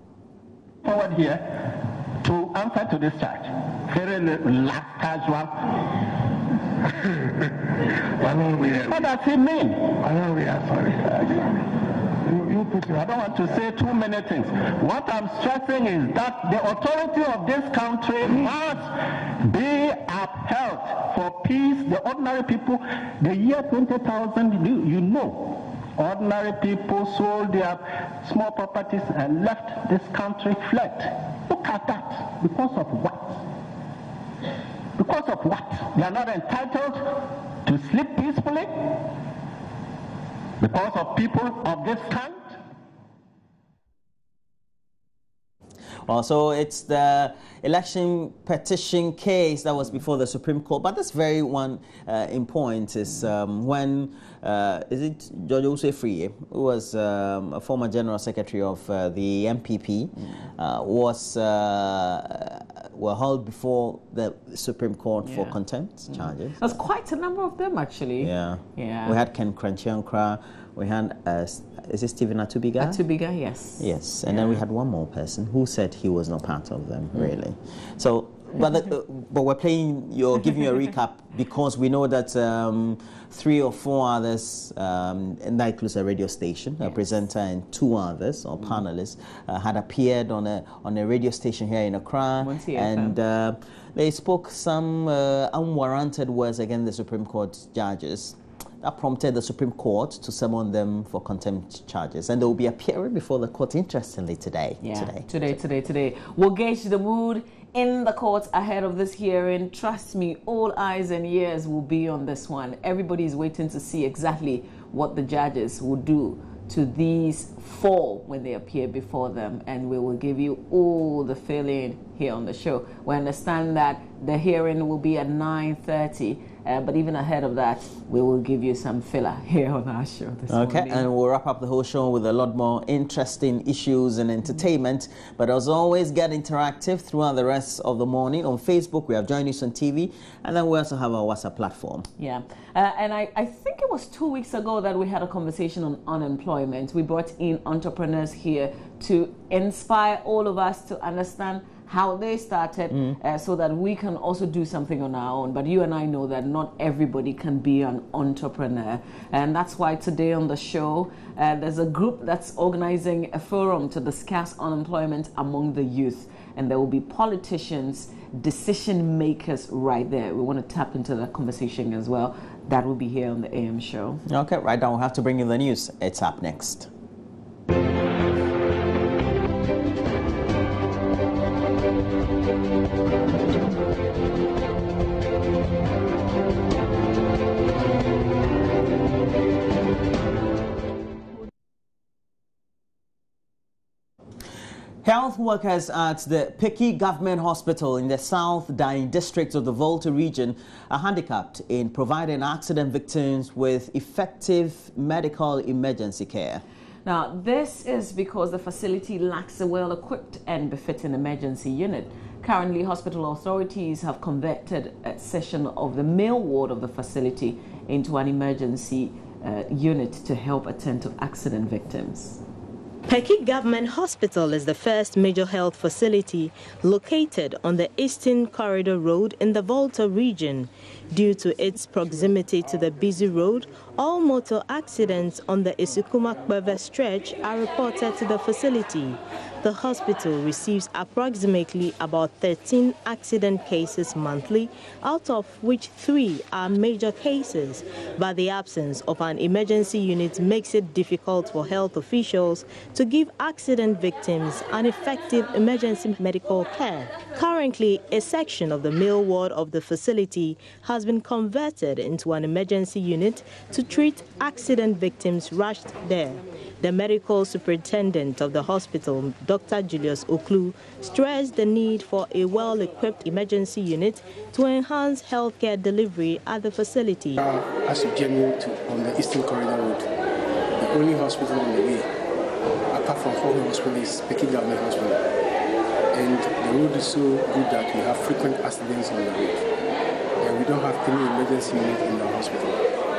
Forward here to answer to this charge. Very last casual. what does it mean? we are sorry. You, you put I don't want to say too many things. What I'm stressing is that the authority of this country must be upheld for peace. The ordinary people, the year 20,000, you, you know, ordinary people sold their small properties and left this country, fled. Look at that. Because of what? Because of what? They are not entitled to sleep peacefully? Because of people of this kind? Also, it's the election petition case that was before the Supreme Court. But this very one uh, in point is um, when, uh, is it George Osei who was um, a former General Secretary of uh, the NPP, uh, was uh, were held before the Supreme Court yeah. for contempt mm. charges. There's quite a number of them, actually. Yeah. Yeah. We had Ken Korankye-Ankrah. We had uh, is it Stephen Atubiga? Atubiga, yes. Yes, and yeah. then we had one more person who said he was not part of them, mm. really. So, but the, uh, but we're playing. You're giving you a recap because we know that um, three or four others, um, and that includes a radio station, yes. a presenter, and two others or mm. panelists uh, had appeared on a on a radio station here in Accra, and. Uh, they spoke some uh, unwarranted words against the Supreme Court judges that prompted the Supreme Court to summon them for contempt charges. And they will be appearing before the court, interestingly, today. Yeah, today, today, today, today. We'll gauge the mood in the court ahead of this hearing. Trust me, all eyes and ears will be on this one. Everybody is waiting to see exactly what the judges will do to these four when they appear before them and we will give you all the filling here on the show we understand that the hearing will be at 9.30 uh, but even ahead of that, we will give you some filler here on our show this okay, morning. and we'll wrap up the whole show with a lot more interesting issues and entertainment. But as always, get interactive throughout the rest of the morning. On Facebook, we have Joy News on TV, and then we also have our WhatsApp platform. Yeah, uh, and I, I think it was two weeks ago that we had a conversation on unemployment. We brought in entrepreneurs here to inspire all of us to understand how they started mm. uh, so that we can also do something on our own. But you and I know that not everybody can be an entrepreneur. And that's why today on the show, uh, there's a group that's organizing a forum to discuss unemployment among the youth. And there will be politicians, decision makers right there. We want to tap into that conversation as well. That will be here on the AM show. Okay, right now we'll have to bring you the news. It's up next. Health workers at the Peki Government Hospital in the South Dayi district of the Volta region are handicapped in providing accident victims with effective medical emergency care. Now, this is because the facility lacks a well-equipped and befitting emergency unit. Currently, hospital authorities have converted a section of the male ward of the facility into an emergency uh, unit to help attend to accident victims. Peki Government Hospital is the first major health facility located on the Eastern Corridor Road in the Volta region. Due to its proximity to the busy road, all motor accidents on the Isukuma stretch are reported to the facility the hospital receives approximately about 13 accident cases monthly, out of which three are major cases. But the absence of an emergency unit makes it difficult for health officials to give accident victims an effective emergency medical care. Currently, a section of the male ward of the facility has been converted into an emergency unit to treat accident victims rushed there. The medical superintendent of the hospital, Dr. Julius Oklu, stressed the need for a well equipped emergency unit to enhance healthcare delivery at the facility. Uh, as you journey to, on the Eastern Corridor Road, the only hospital on the way, apart from Foreign Hospital, is Peki Government Hospital. And the road is so good that we have frequent accidents on the road. We don't have any emergency unit in the hospital.